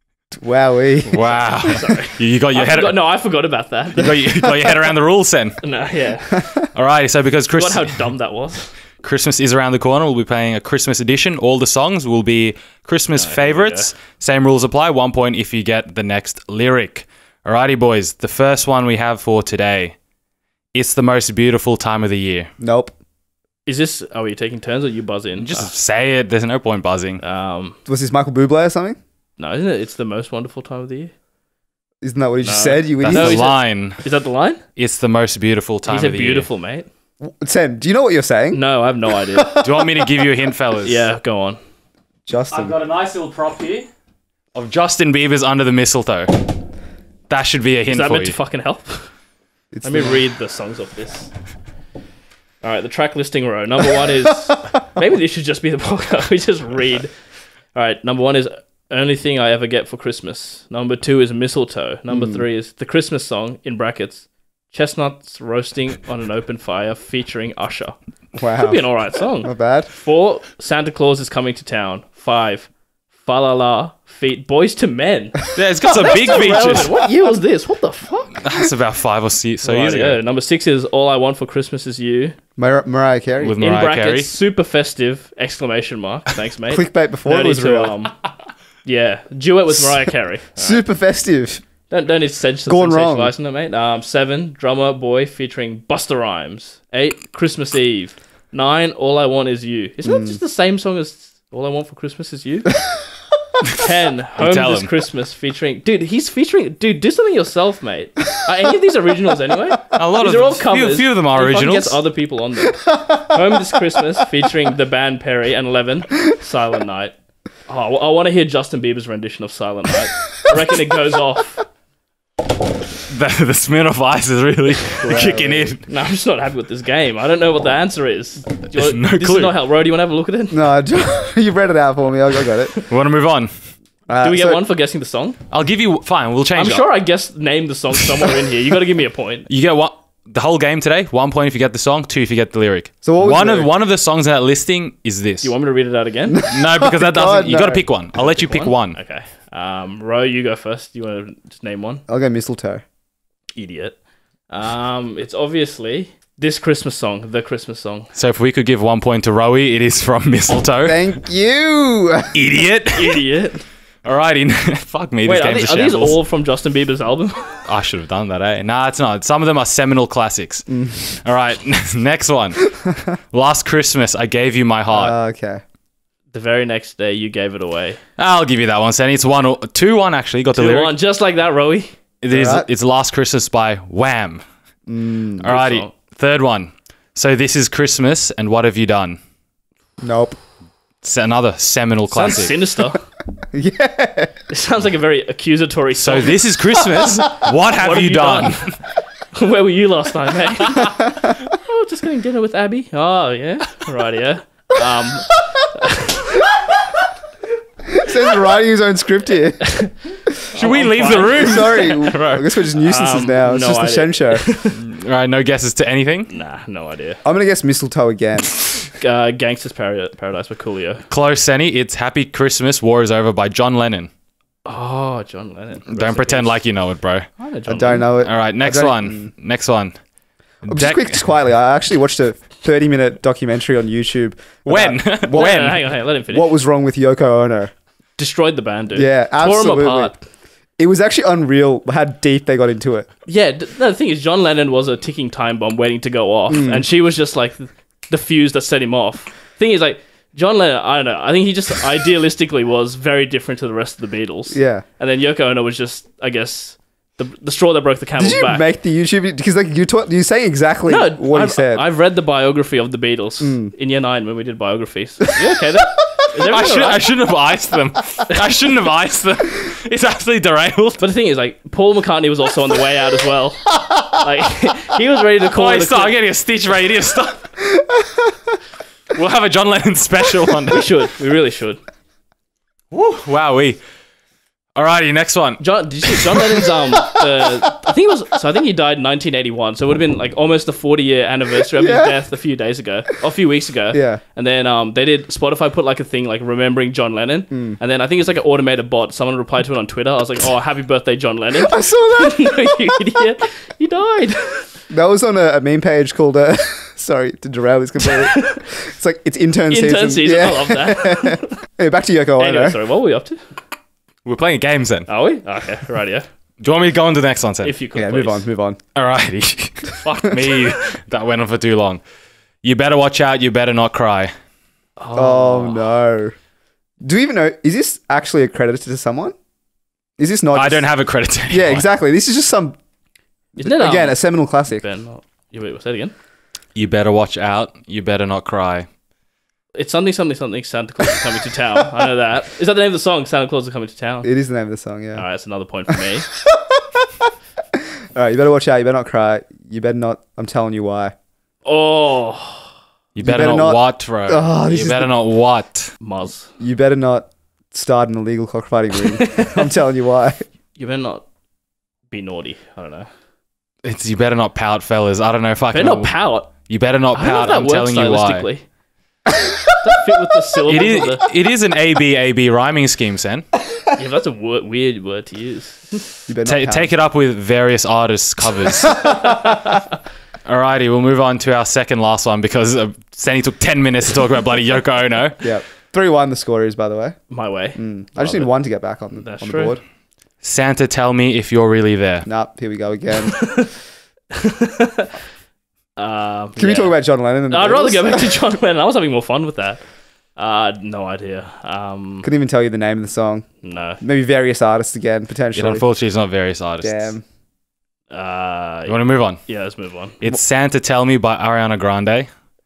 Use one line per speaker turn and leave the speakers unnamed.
Wowee.
Wow. you, you got your
I
head.
forgot, no, I forgot about that.
You got, your, you got your head around the rules then.
no, yeah.
All right. So because
Forgot how dumb that was.
Christmas is around the corner, we'll be playing a Christmas edition. All the songs will be Christmas uh, favorites. Same rules apply. One point if you get the next lyric. Alrighty, boys. The first one we have for today. It's the most beautiful time of the year.
Nope.
Is this? Are we taking turns or you buzz in?
Just say it. There's no point buzzing.
um,
Was this Michael Bublé or something?
no, isn't it? It's the most wonderful time of the year.
Isn't that what he just said? You
That's
idiot.
No,
the
he
line.
Is that the line?
It's the most beautiful time
He
of
said
the
beautiful, mate.
Sen, do you know what you're saying?
No, I have no idea.
year. Do you want me to give you a hint, fellas?
yeah, go on.
I've Justin.
Got a nice little prop here of Justin Bieber's Under the Mistletoe. That should be a
Is
hint
that
for
meant to fucking help?
It's
Let me
the-
read the songs of this. All right, the track listing row. Number one is maybe this should just be the podcast. We just read. All right, number one is only thing I ever get for Christmas. Number two is mistletoe. Number hmm. three is the Christmas song in brackets. Chestnuts roasting on an open fire featuring Usher.
Wow.
Could be an alright song.
Not bad.
Four, Santa Claus is coming to town. Five, Fa La La, feet Boyz II Men.
Yeah, it's got some big
Relevant.
features.
What year was this? What the fuck?
That's about five or six so years
Rightio.
ago.
Number six is All I Want for Christmas Is You.
Mar- Mariah Carey.
With
in brackets,
Carey.
super festive exclamation mark. Thanks, mate.
Clickbait before
Don't
it
need
was
to,
real.
um, yeah, duet with Mariah Carey.
Super festive.
Don't don't need to sens-
Gone wrong.
sensationalize it, mate. Um, seven, drummer boy featuring Busta Rhymes. Eight, Christmas Eve. Nine, All I Want Is You. Isn't
Hmm.
that just the same song as All I want for Christmas is you. Ten. Home
tell
this
him.
Christmas featuring. Dude, he's featuring. Dude, do something yourself, mate. Are any of these originals anyway?
A lot
These
of
are all
few,
covers.
few of them are originals.
Gets other people on there. Home this Christmas featuring the band Perry and Eleven. Silent Night. Oh, I want to hear Justin Bieber's rendition of Silent Night. I reckon it goes off.
the, the Smirnoff Ice is really kicking in.
No, I'm just not happy with this game. I don't know what the answer is. Do you want,
No
this
clue.
is not how. Ro, do you want to have a look at it?
No, you read it out for me. I I got it.
We want to move on.
Uh,
Do we get
so-
one for guessing the song?
I'll give you fine. We'll change.
I'm
it.
sure I guess name the song somewhere in here. You got to give me a point.
You get one the whole game today. One point if you get the song. Two if you get the lyric.
So what was
one
the
of
lyric?
one of the songs in that listing is this.
You want me to read it out again?
no, because that doesn't.
God,
you got to pick one. I'll let you pick one.
Okay. Um, Ro, you go first. You want to just name one?
I'll go mistletoe.
Idiot. Um, it's obviously this Christmas song, the Christmas song.
So if we could give one point to Rowie, it is from Mistletoe.
Thank you.
Idiot.
Idiot.
Alrighty. Fuck me.
Wait,
this
are, they-
a
are these all from Justin Bieber's album?
I should have done that, eh? Nah, it's not. Some of them are seminal classics.
Mm.
All right, next one. Last Christmas, I gave you my heart.
Uh, okay.
the very next day, you gave it away.
I'll give you that one, Sandy. It's one, two, one. or- two, one actually. Got the lyric.
one, just like that, Rowie.
It is.
Alright.
It's Last Christmas by Wham.
Mm,
Alrighty, third one. So this is Christmas, and what have you done?
Nope.
It's another seminal
Sounds
classic.
sinister.
Yeah.
it sounds like a very accusatory song.
so this is Christmas. what have
What
you, done?
Where were you last night, mate? oh, just getting dinner with Abby. Oh, yeah. Right, yeah. Um,
Says writing his own script here.
Should we
I'm
leave
fine.
the room?
Sorry. I guess we're just nuisances
Um,
now. It's
no
just the
idea.
Shen show.
All right, no guesses to anything.
nah, no idea.
I'm gonna guess mistletoe again.
Uh, Gangster's Para- Paradise by Coolio.
Close, Sandy. It's Happy Christmas, War is Over by John Lennon.
Oh, John Lennon. Rest
Don't
in
pretend
peace.
like you know it, bro.
I, know
I don't know it.
All right, next
don't-
one. Next one.
Just
Dec-
quick, just quietly. I actually watched a 30 minute documentary on YouTube.
When?
about
No,
when?
no, hang on, hang on. Let him finish.
What was wrong with Yoko Ono?
Destroyed the band, dude.
Yeah,
Tore
absolutely.
him apart.
It was actually unreal how deep they got into it.
Yeah, d- no, the thing is, John Lennon was a ticking time bomb waiting to go off,
Mm.
and she was just like the fuse that set him off. Thing is, like, John Lennon, I don't know. I think he just idealistically was very different to the rest of the Beatles.
Yeah.
And then Yoko Ono was just, I guess, the, the straw that broke the camel's
Did you
back.
make the YouTube? Because like you taught, you saying exactly
no,
what
I've,
he said.
I've read the biography of the Beatles
Mm.
in year nine when we did biographies. You okay?
I, should, I shouldn't have iced them. I shouldn't have iced them. It's absolutely derailed.
But the thing is, like, Paul McCartney was also on the way out as well. Like, he was ready to call a
stop. I'm getting a stitch radius. Stop. we'll have a John Lennon special one day.
We should. We really should.
Wow, we. Alrighty, next one.
John, did you see John Lennon's um? Uh, think it was. So I think he died in 1981. So it would have been like almost the 40 year anniversary of
Yeah.
his death a few days ago, or a few weeks ago.
Yeah.
And then um, they did Spotify put like a thing like remembering John Lennon,
Hmm.
and then I think it's like an automated bot. Someone replied to it on Twitter. I was like, oh, happy birthday, John Lennon.
I saw that.
no, you idiot. He died.
that was on a, a meme page called. Uh, sorry to derail this completely. it's like it's intern,
Intern season.
Yeah.
I love that.
Hey, back to Yoko Ono.
anyway, sorry. What were we up to?
We're playing games then.
Are we? Okay. Right. Yeah.
Do you want me to go on to the next one, Sam?
If you could.
yeah,
please.
move on, move on.
Alrighty. Fuck me. That went on for too long. You better watch out. You better not cry.
Oh, no. Do you even know? Is this actually accredited to someone? Is this not?
I
just-
don't have a credit to
Yeah, exactly. This is just some
Isn't it um,
again a seminal classic.
Ben? oh, You wait. What's that again?
You better watch out. You better not cry.
It's something, something, something. Santa Claus is coming to town. I know that. Is that the name of the song? Santa Claus is coming to town.
It is the name of the song. Yeah.
All right, that's another point for me.
All right. You better watch out. You better not cry. You better not. I'm telling you why.
Oh,
You better,
better
not,
not-
what, bro.
Oh, this
you
is
better
the-
not what.
Muzz.
You better not start an illegal cockfighting ring. I'm telling you why.
You better not be naughty. I don't know.
It's you better not pout, fellas. I don't know if I
Better
can.
not pout.
You better not
I don't know
pout.
if that
I'm
works
telling you why.
stylistically. Does that fit with the syllables
It is,
the...
it is an A B A B rhyming scheme, Sen.
Yeah, that's a word, weird word to use.
You better
Ta take it up with various artists' covers. Alrighty, we'll move on to our second last one because uh, Sandy took ten minutes to talk about bloody Yoko Ono.
Yep. Three one. The score is by the way.
My way.
Mm. I just need
it.
one to get back on the,
That's
on the
true.
board.
Santa, tell me if you're really there.
Nah. Here we go again.
Um,
Can we talk about John Lennon? And
I'd rather
Beatles?
go back to John Lennon. I was having more fun with that. Uh, no idea. Um,
Couldn't even tell you the name of the song.
no.
Maybe various artists again,
Yeah,
potentially.
unfortunately, it's not various artists.
Damn.
Uh,
You want to move on?
yeah, let's move on.
It's Santa Tell Me by Ariana Grande.